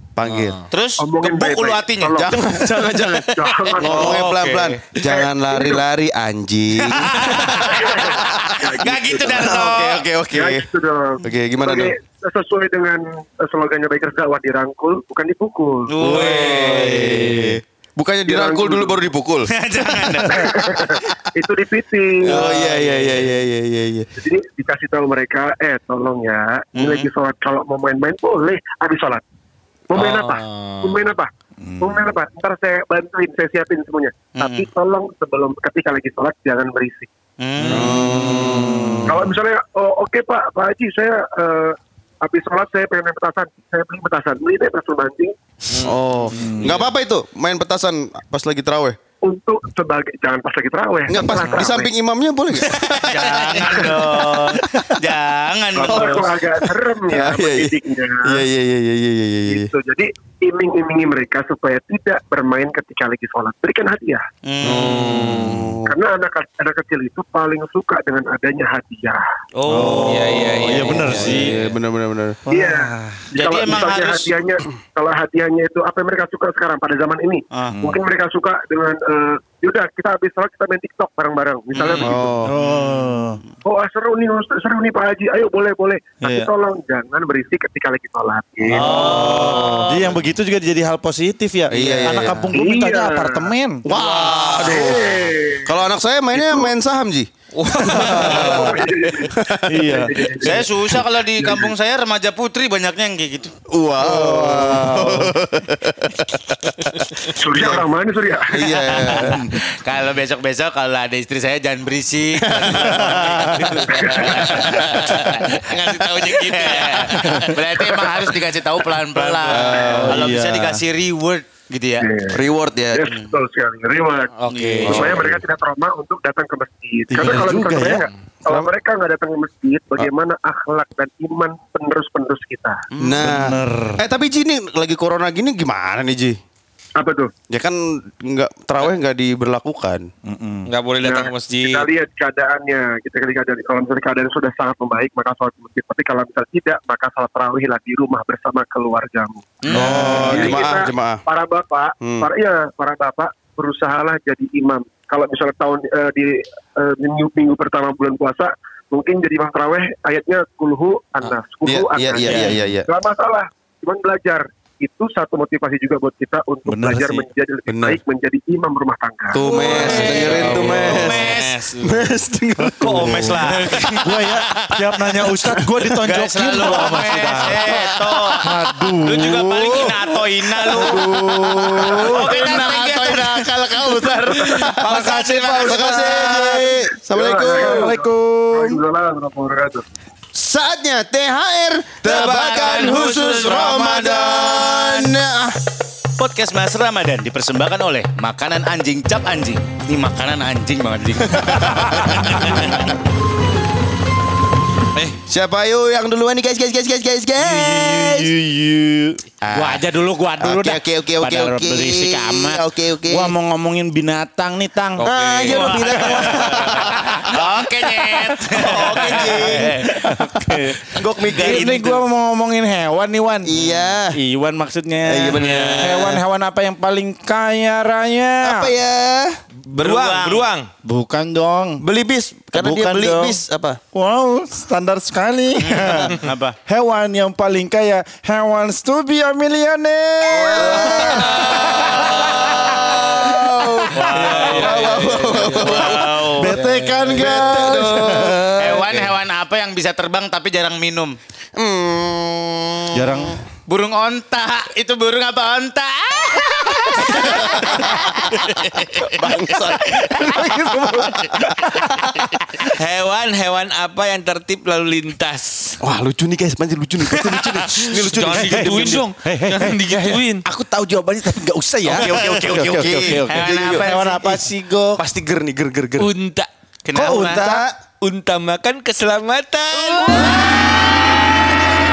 Panggil. Terus Omongin gebuk ulu hatinya. Tolong. Jangan, jangan, jangan. Jangan Ngomongnya Oh, oke. pelan-pelan. Jangan lari-lari anjing. Gak gitu, Darto. Oke, oke, oke. Ya gitu dong. Oke, gimana Sebagai- Sesuai dengan eh, slogannya Bikers dakwah dirangkul, bukan dipukul. Weh. Bukannya dirangkul dulu baru dipukul. Itu dipiting. Oh iya iya iya iya iya iya. iya. Jadi dikasih tahu mereka, eh tolong ya, ini lagi sholat. Kalau mau main-main boleh habis sholat. Mau main Oh. apa? Mau main apa? Mau main apa? Ntar saya bantuin, saya siapin semuanya. Tapi tolong sebelum ketika lagi sholat jangan berisik. Kalau misalnya, oh, oke Pak, Pak Haji, saya eh, habis sholat saya pengen main petasan, saya beli petasan, beli deh petasan mancing Oh, nggak apa-apa itu main petasan pas lagi terawih. Untuk sebagai jangan pas lagi terawih. Nggak pas di samping imamnya boleh nggak? Jangan dong. Jangan Kalau agak serem ya Iya, iya. mendidiknya. Iya iya iya iya iya iya. iya. Gitu. Jadi iming-imingi mereka supaya tidak bermain ketika lagi sholat. Berikan hadiah. Oh. Karena anak anak kecil itu paling suka dengan adanya hadiah. Oh, iya iya iya. iya benar sih. Iya benar benar benar. Iya. Jadi kalau emang misalnya harus- hadiahnya, kalau hadiahnya itu apa yang mereka suka sekarang pada zaman ini? Ah. Mungkin mereka suka dengan, eh, yaudah kita habis sholat kita main TikTok bareng-bareng. Misalnya begitu. Oh. Oh. Oh ah, seru nih Ustaz, seru nih Pak Haji. Ayo boleh boleh. Tapi Iya. tolong jangan berisik ketika lagi sholat. Gitu. Jadi yang begitu juga jadi hal positif ya. Iya, iya, Anak iya. kampung gue mintanya Iya. apartemen. Wah, aduh. Eh. Kalau anak saya mainnya main saham Ji. Iya. Saya susah kalau di kampung saya remaja putri banyaknya yang kayak gitu. Wow. Surya orang mana Surya? Iya. Kalau besok-besok kalau ada istri saya jangan berisik. Ngasih tahunya gitu ya. Berarti emang harus dikasih tahu pelan-pelan. Kalau iya. bisa dikasih reward gitu ya. Reward ya. Yes, betul sekali. Reward. Oke. Supaya mereka tidak trauma untuk datang ke masjid. Iya Karena kalau juga misalnya ya. kalau mereka nggak datang ke masjid, bagaimana akhlak dan iman penerus-penerus kita? Nah. Bener. Eh tapi Ji ini lagi corona gini gimana nih Ji? Apa tuh? Ya kan nggak terawih nggak diberlakukan. Nggak boleh datang ke Nah, masjid. Kita lihat keadaannya. Kita lihat keadaan. Kalau misalnya keadaan sudah sangat membaik, maka sholat di masjid. Tapi kalau misalnya tidak, maka sholat tarawih lah di rumah bersama keluargamu. Oh, Jadi jemaah, kita, jemaah. Para bapak, Hmm. para iya, para bapak berusahalah jadi imam. Kalau misalnya tahun eh, di eh, minggu, minggu pertama bulan puasa, mungkin jadi imam taraweh ayatnya kulhu anas, kulhu Iya, iya, anas. iya, iya, iya, iya. Gak masalah, cuman belajar. Itu satu motivasi juga buat kita untuk Bener belajar sih. menjadi lebih Bener. baik, menjadi imam rumah tangga. Tuh mes, dengerin tuh mes. Mes. Mes, dengerin. Kok omes lah? gue ya tiap nanya Ustadz gue Gak ditonjokin selalu loh sama omes. Eh, toh. Aduh. Lu juga paling ina atau ina lu. Oke, Ina thank you. atau ina kalau kamu ntar. Makasih, Pak. Terima kasih. Ji. Assalamualaikum. Assalamualaikum. Waalaikumsalam warahmatullahi wabarakatuh. Saatnya THR tebakan khusus Ramadan. Podcast Mas Ramadan dipersembahkan oleh Makanan Anjing Cap Anjing. Ini makanan anjing banget. Eh, Siapa yuk yang duluan nih guys guys guys guys guys guys. Gua aja dulu, gua dulu Oke, dah. oke, oke, oke, oke. berisik amat. Oke, oke. Gua mau ngomongin binatang nih, Tang. Oke. Ah, iya lo bilang. Oke, Nyet. Oke, Jing. Gok mikir Ini gua mau ngomongin hewan nih, Wan. Iya. Iwan maksudnya. Iya, bener. Hewan-hewan apa yang paling kaya raya? Apa ya? Beruang, beruang. Bukan dong. Beli bis karena dia Bukan beli dong. bis apa? Wow, standar sekali. Apa? Hewan yang paling kaya, hewan to be a millionaire. Wow. Bete kan guys? Hewan-hewan apa yang bisa terbang tapi jarang minum? Hmm. Jarang. Burung onta. Itu burung apa onta? Bangsat. Hewan-hewan apa yang tertib lalu lintas? Wah lucu nih guys, panjang lucu nih, pasti lucu nih. Ini lucu Jangan nih. digituin dong. Jangan digituin. Aku tahu jawabannya tapi nggak usah ya. Oke, oke, oke, oke, oke. Hewan apa? Hewan apa sih, Go? Pasti ger nih, ger ger ger. Unta. Kok unta? Unta makan keselamatan.